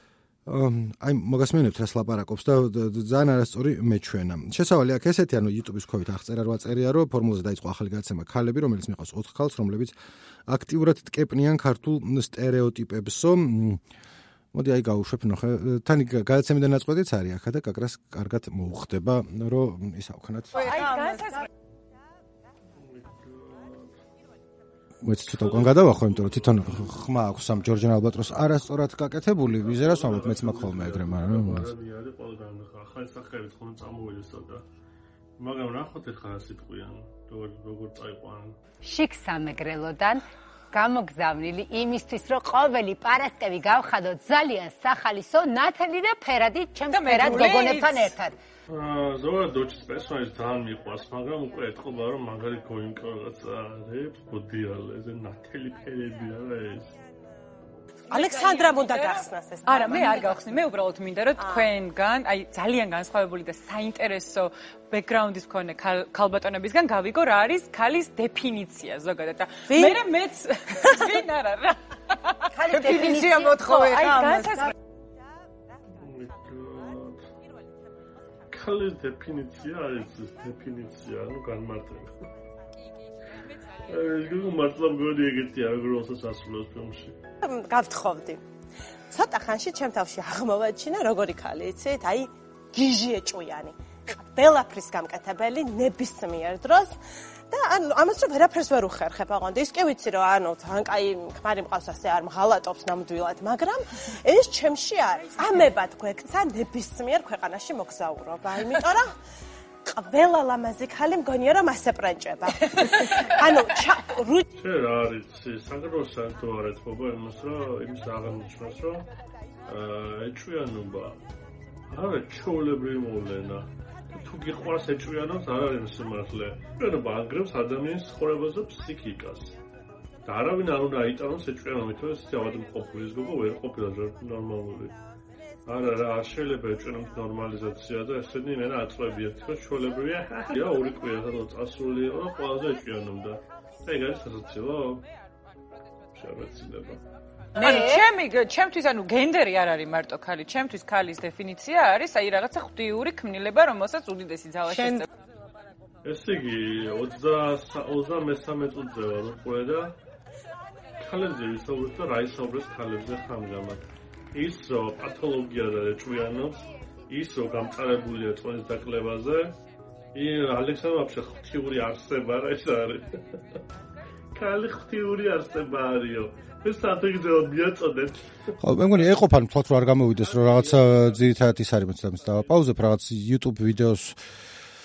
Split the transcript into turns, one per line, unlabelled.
აი მოგასმენებთ რას ლაპარაკობს და ძალიან არასწორი მეჩვენა. შესავალი აქ ესეთი ანუ YouTube-ის ქვევით აღწერა რა წერია რომ ფორმულაზე დაიწყო ახალი გადაცემა ქალები რომელიც მიყავს 4 ქალს რომლებიც აქტიურად ტკეპნიან ქართულ სტერეოტიპებსო. მოდი აი გავუშვებ ნახე. თან გადაცემიდან ნაწყვეტიც არის ახლა და კაკრას კარგად მოუხდება რომ ის ავქნათ აი განსაზღვრა მეც ცოტა უკან გადავახო იმიტომ რომ თვითონ ხმა აქვს ამ ჯორჯან ალბატროს არასწორად გაკეთებული ვიზერას ვამბობ მეც მაქვს ხოლმე ეგრე მაგრამ
არის ყველგან ახალი სახელით ხომ წამოვიდეს და მაგრამ ნახოთ ახლა სიტყვიან? როგორ როგორ წაიყვან?
შიქ სამეგრელოდან გამოგზავნილი იმისთვის, რომ ყოველი პარასკევი გავხადოთ ძალიან სახალისო, ნათელი და ფერადი ჩემს ფერად გოგონებთან ერთად.
ზოგადად დოჩის პერსონაჟი ძალიან მიყვარს, მაგრამ უკვე ეთყობა რომ მაგარი გოინკა რაღაცა არის, ბოდიალეზე ნათელი ფერები არა ეს.
ალექსანდრამ უნდა გახსნას ეს.
არა, მე არ გავხსნი. მე უბრალოდ მინდა რომ თქვენგან, აი ძალიან განსხვავებული და საინტერესო ბექგრაუნდის მქონე ქალბატონებისგან გავიგო რა არის ქალის დეფინიცია ზოგადად და მე მეც ვინ არა რა.
ქალის დეფინიცია მოთხოვე
რა. აი განსაზღვრა
ქალის დეფინიცია არის დეფინიცია, ну განმარტება. ეგ მართლა მგონი ეგეთი არ გროსაც ასრულებს ფილმში.
გავთხოვდი. ცოტა ხანში ჩემ თავში აღმოვაჩინა როგორი ქალი იცით? აი გიჟი ეჭვიანი. ყველაფრის გამკეთებელი ნებისმიერ დროს. და ანუ ამას რომ ვერაფერს ვერ უხერხებ აღონდა ის კი ვიცი რომ ანუ თან კაი ქმარი მყავს ასე არ მღალატობს ნამდვილად მაგრამ ეს ჩემში არის წამებად გვექცა ნებისმიერ ქვეყანაში მოგზაურობა. იმიტომ რომ ყველა ლამაზი ქალი მგონია რომ ასე პრენჭება. ანუ
რუჩი რა არის საგროს სანტო არის ხობა იმას რომ იმის აღნიშნავს რომ ეჭვიანობა არა ჩოლებრი მოვლენა თუ გიყვარს ეჭვიანობს არ არის სიმართლე. ეჭვიანობა ანგრევს ადამიანის ცხოვრებას და ფსიქიკას. და არავინ არ უნდა აიტანოს ეჭვიანობით, ეს ის გოგო ვერ ყოფილა ნორმალური. არა რა არ შეიძლება ეჭვენოთ ნორმალიზაცია და ესენი მე აწვევია თქო შოლებია რა ორი კვირა სადაც წასული იყო ყველაზე ეჭვიანობდა ეგ არის სასაცილო შევეცილება
მე ჩემი ჩემთვის ანუ გენდერი არ არის მარტო ქალი. ჩემთვის ქალის დეფინიცია არის აი რაღაცა ღვთიური ქმნილება რომელსაც უდიდესი ძალა
შეცდება ესე იგი 20 23 წუთზე ვარ უკვე და ქალებზე ვისაუბრეთ და რა ისაუბრეს ქალებზე ხამჟამად ის პათოლოგია და ჭვიანობს ის რომ გამწარებულია წონის დაკლებაზე ი ალექსანდრ ვაფშე ღვთიური არსება რა ის არის კალი ღვთიური არსება არისო. ეს სათიგზეო მიაწოდეთ
ხო მე მგონი ეყოფან თქო რომ არ გამოვიდეს რომ რაღაცა ძირითადად ის არის მეც და პაუზებ რაღაც YouTube ვიდეოს